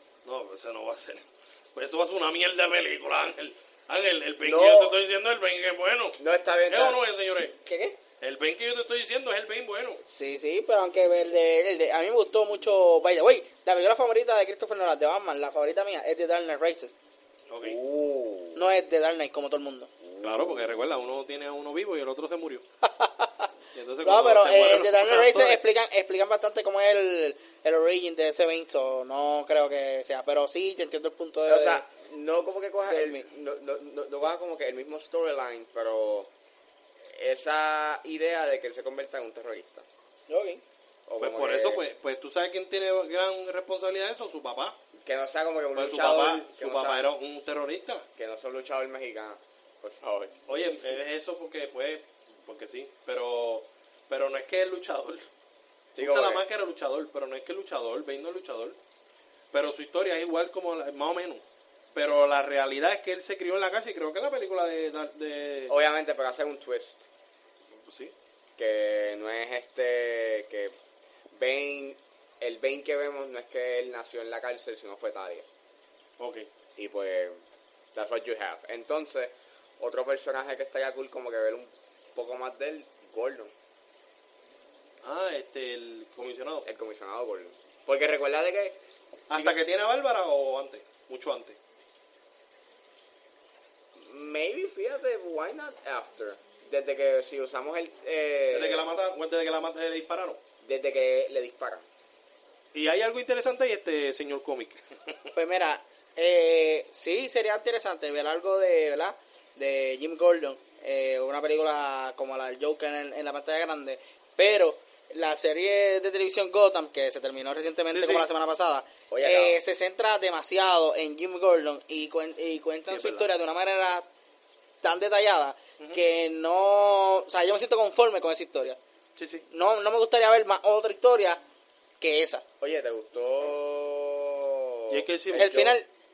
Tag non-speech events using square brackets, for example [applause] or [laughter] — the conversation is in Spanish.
No, pues eso no va a ser. Pues eso va a ser una mierda de película, Ángel. Ángel, el Ben No. que yo te estoy diciendo es el Ben que es bueno. No está bien. ¿Es o no es, señores? ¿qué qué? El Ben que yo te estoy diciendo es el Ben bueno. sí sí pero aunque el de, el de- a mí me gustó mucho by the way la película favorita de Christopher Nolan de Batman la favorita mía es The Dark Knight Rises Ok. Uh, no es The Dark Knight como todo el mundo Claro, porque recuerda, uno tiene a uno vivo y el otro se [laughs] murió. Y entonces no cuando pero se mueren eh, The los Dark Knight Rises actores- explican explican bastante cómo es el, el origin de ese evento no creo que sea pero sí yo entiendo el punto de o sea, no como que coja Del el, no, no, no, no coja como que el mismo storyline, pero esa idea de que él se convierta en un terrorista. Ok. O Pues como por que- eso, pues, pues tú sabes quién tiene gran responsabilidad de eso, su papá. Que no sea como que un Pues su luchador. papá, que su no papá sea- era un terrorista. Que no sea un luchador mexicano, por favor. Oye, es eso porque pues, porque sí, pero pero no es que es luchador. Sí, Usa como la que- máscara de luchador, pero no es que es luchador, Bane no es luchador. Pero su historia es igual como la- más o menos. Pero la realidad es que él se crió en la calle y creo que es la película de, de- Obviamente, pero hacer un twist. sí. que no es este que Bane el Bane que vemos no es que él nació en la cárcel sino fue Talia Ok. y pues that's what you have entonces otro personaje que estaría cool como que ver un poco más de él Gordon Ah, este el comisionado. el comisionado Gordon porque recuerda de que Hasta que tiene a Bárbara o antes, mucho antes. maybe fíjate why not after desde que si usamos el eh, Desde que la mataron, desde que la mat- le dispararon. desde que le disparan Y hay algo interesante y este señor cómic. Pues mira, eh, sí sería interesante ver algo de, ¿verdad? De Jim Gordon, eh, una película como la del Joker en, en la pantalla grande, pero la serie de televisión Gotham, que se terminó recientemente Sí, como sí. la semana pasada, Hoy eh, acaba. se centra demasiado en Jim Gordon y, cuen- y cuentan Sí, es su verdad. historia de una manera tan detallada que no... O sea, yo me siento conforme con esa historia. Sí, sí. No, no me gustaría ver más otra historia que esa. Oye, ¿te gustó? Y es que sí, El Jo- final